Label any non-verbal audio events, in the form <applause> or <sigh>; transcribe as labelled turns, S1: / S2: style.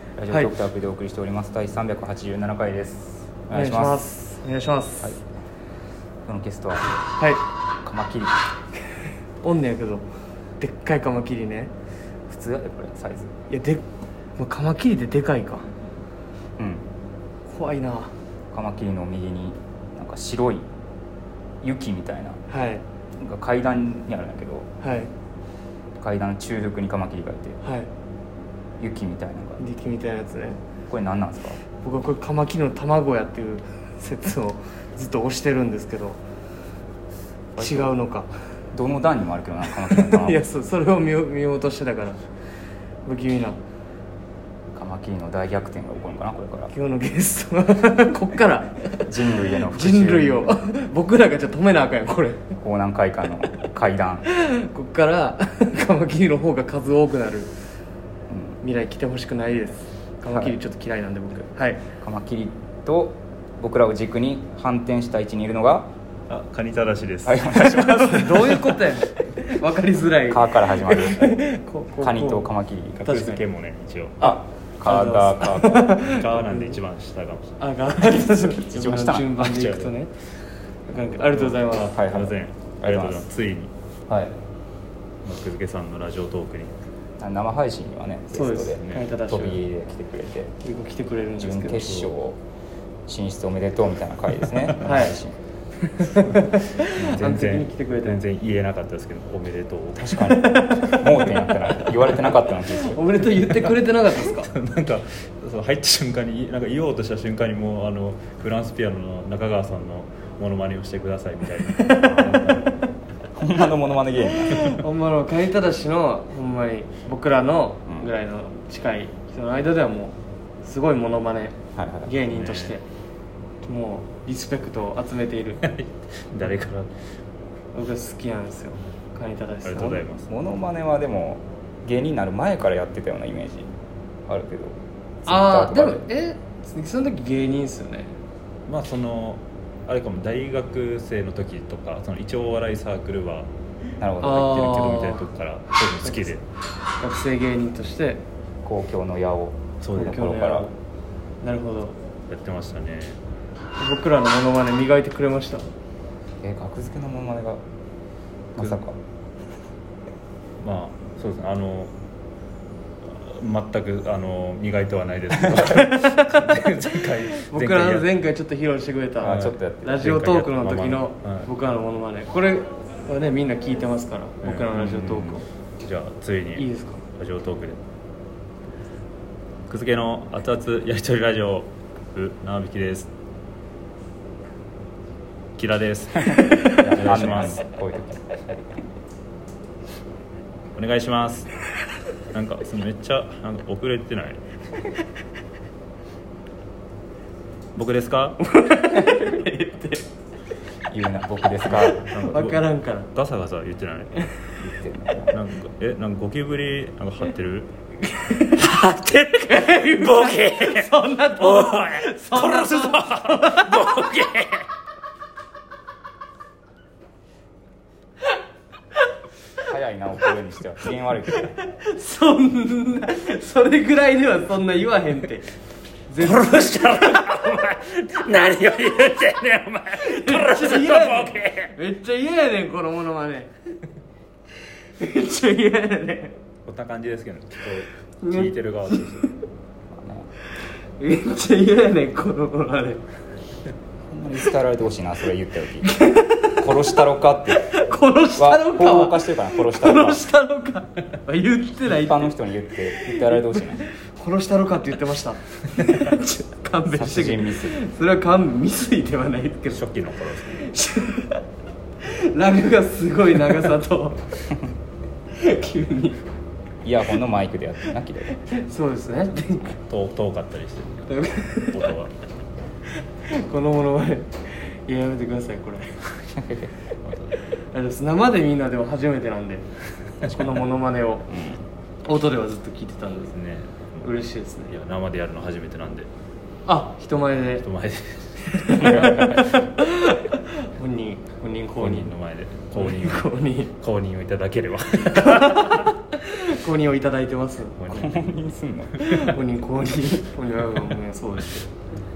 S1: ラジオ
S2: はい
S1: 局とアプリでお送りしております、第387回ですお
S2: お
S1: 願いします
S2: お願いします
S1: はい今日のゲストは
S2: はい、
S1: カマキリ
S2: おんねやけどでっかいカマキリね
S1: 普通やでこれサイズ
S2: いやでまあカマキリででかいか
S1: うん
S2: 怖いな
S1: カマキリの右になんか白い雪みたいな
S2: はい
S1: なんか階段にあるんだけど
S2: はい
S1: 階段の中腹にカマキリがいて
S2: はい
S1: 雪みたいなのが
S2: 力みたいなやつね
S1: これ何なんですか
S2: 僕はこれカマキリの卵やっていう <laughs> 説をずっと推してるんですけど違うのか
S1: どの段にもあるけどなカマキリの <laughs>
S2: いや
S1: 卵
S2: そそれを見よ見ようとしてたから不気味な
S1: カマキリの大逆転が起こるのかなこれから
S2: 今日のゲストはこっから
S1: 人類への復讐
S2: 人類
S1: <laughs>
S2: を <laughs> 僕らがじゃあ止めなあかんよこれ <laughs>
S1: 港南会館の階段、
S2: こっから <laughs> カマキリの方が数多くなる
S1: う
S2: 未来来てほしくないですカマキリちょっと嫌いなんで僕はい
S1: ん、カマキリと僕らを軸に反転した位置にいるのが
S3: あ、カニタラシです。
S1: はいお願いしま
S2: どういうことやねん分かりづら
S1: す
S2: い
S1: カーから始まる
S2: <laughs> ここ
S1: カニとカ
S2: こ
S1: マキリ
S3: 格付けもね、一応。
S1: あカーがカーが
S3: ガーなんで一番下かもしれな
S2: あ
S3: い。
S1: <laughs>
S2: が
S1: 一番下
S2: 順番でいくとねあかんけどありがとうございます
S1: はい
S3: すいません。ありがとうございます。ついに、
S1: はい
S3: 格付けさんのラジオトークに。
S1: 生配信にはねゲ
S2: そうで
S1: スト
S2: す
S1: で
S2: ね
S3: ゲストで
S1: 飛び入りで来てくれて
S2: 結構来てくれるんです
S1: 準
S2: けど
S1: 決勝進出おめでとうみたいな回ですね
S2: <laughs> はい
S1: 生配信
S2: あの
S3: 全
S2: 時に
S3: 然
S2: 来てくれた
S3: 全然言えなかったですけど、おめでとう。
S1: 確かに盲点やったな言われてなかっ
S2: <laughs>
S1: たなっていう
S2: おめでとう言ってくれてなかったです
S1: <laughs>
S2: か
S3: なんか、そう入った瞬間に、なんか言おうとした瞬間に、もう、あの、フランスピアノの中川さんの。モノマネをしてくださいみたいな。
S1: ほんまのモノマネ芸人
S2: ほんまのカニタダシのほんまに僕らのぐらいの近い人の間ではもうすごいモノマネ
S1: はいはい
S2: 芸人としてもうリスペクトを集めている
S3: 誰から。
S2: 僕好きなんですよカニタダシさん
S3: ありがとうございます
S1: モノマネはでも芸人になる前からやってたようなイメージあるけど
S2: ああで
S1: Twitter
S2: も
S1: とか
S2: えその時芸人っすよね
S3: まあ、その。あれかも大学生の時とかその一応お笑いサークルは
S1: なるほ
S2: あ
S1: ど
S2: ー
S3: 入ってるけどみたいなとこからそういうの好きで
S2: 学生芸人として
S1: 公共の矢を
S3: そうです
S1: ところから
S2: なるほど
S3: やってましたね
S2: 僕らのモノマネ磨いてくれました
S1: え格付けのモノマネがま
S2: <laughs>
S1: さか
S3: まあそうですねあの全くあの磨いてはないで
S2: <laughs>
S3: すけど前回
S2: 僕らの
S3: 前
S2: 前回ちょっと披露してくれた
S1: あちょっとやって
S2: ラジオトークの時の
S3: 前回やった
S2: 僕らのモノマネこれはねみんな聞いてますから僕らのラジオトークを
S3: じゃあついに
S2: いいですか
S3: ラジオトークで「くずけの熱々やりとりラジオ部」直引きですキラです
S2: <laughs>
S3: お願いします
S1: こういう時
S3: お願いしますなんかそのめっちゃなんか遅れ
S2: <laughs>
S3: てない僕ですか
S1: 言うな僕ですか
S3: なんか
S2: 分からんから
S3: ガサガサ言ってない
S1: 言ってんの
S3: なんかえなんかゴキブリなんか張ってる張ってるボケ
S2: そんな
S3: おい
S2: と
S3: 殺すぞボケ
S1: 早いな怒るにしては機嫌悪いけど
S2: そんなそれぐらいではそんな言わへんって絶対
S3: 殺したろお前何を言ってんねんお前殺すぞボケ
S2: めっちゃ嫌やねんこのモノマネめっちゃ嫌やね
S3: こんな感じですけどちょっと聞いてる側として
S1: まあね
S2: んめっちゃ嫌やねんこのモノマネ
S1: ほんまに伝えられてほしいなそれ言った時殺したろか
S2: <laughs>
S1: って
S2: 殺した
S1: は
S2: のか
S1: 法を
S2: は
S1: 犯してるから殺したろか
S2: 殺したのかは言ってないっ
S1: 一
S2: て
S1: 般の人に言って言ってやられてほしいな
S2: 殺したろかって言ってました <laughs> ちょ勘弁して
S1: 殺
S2: くれ
S1: 人未遂
S2: それは勘弁未遂ではないけど
S3: 初期の頃ですね
S2: <laughs> ラグがすごい長さと <laughs> 急に
S1: イヤホンのマイクでやってるなきで
S2: そうですね <laughs>
S3: 遠遠かったりして音が
S2: このものまねいややめてくださいこれあれです生でみんなでも初めてなんでこのモノマネを音ではずっと聞いてたんです
S3: ね
S2: 嬉しいですね
S3: いや生でやるの初めてなんで
S2: あ人前で
S3: 人前で
S2: も <laughs> 本人本人公
S3: 公
S2: 認
S3: 認の前で公認
S2: 公認
S3: 公認をいただければ
S2: 公認をいただいてます
S3: 公
S1: 公
S3: 認
S1: 認すんの
S2: 公認公認公認はもうそうですよ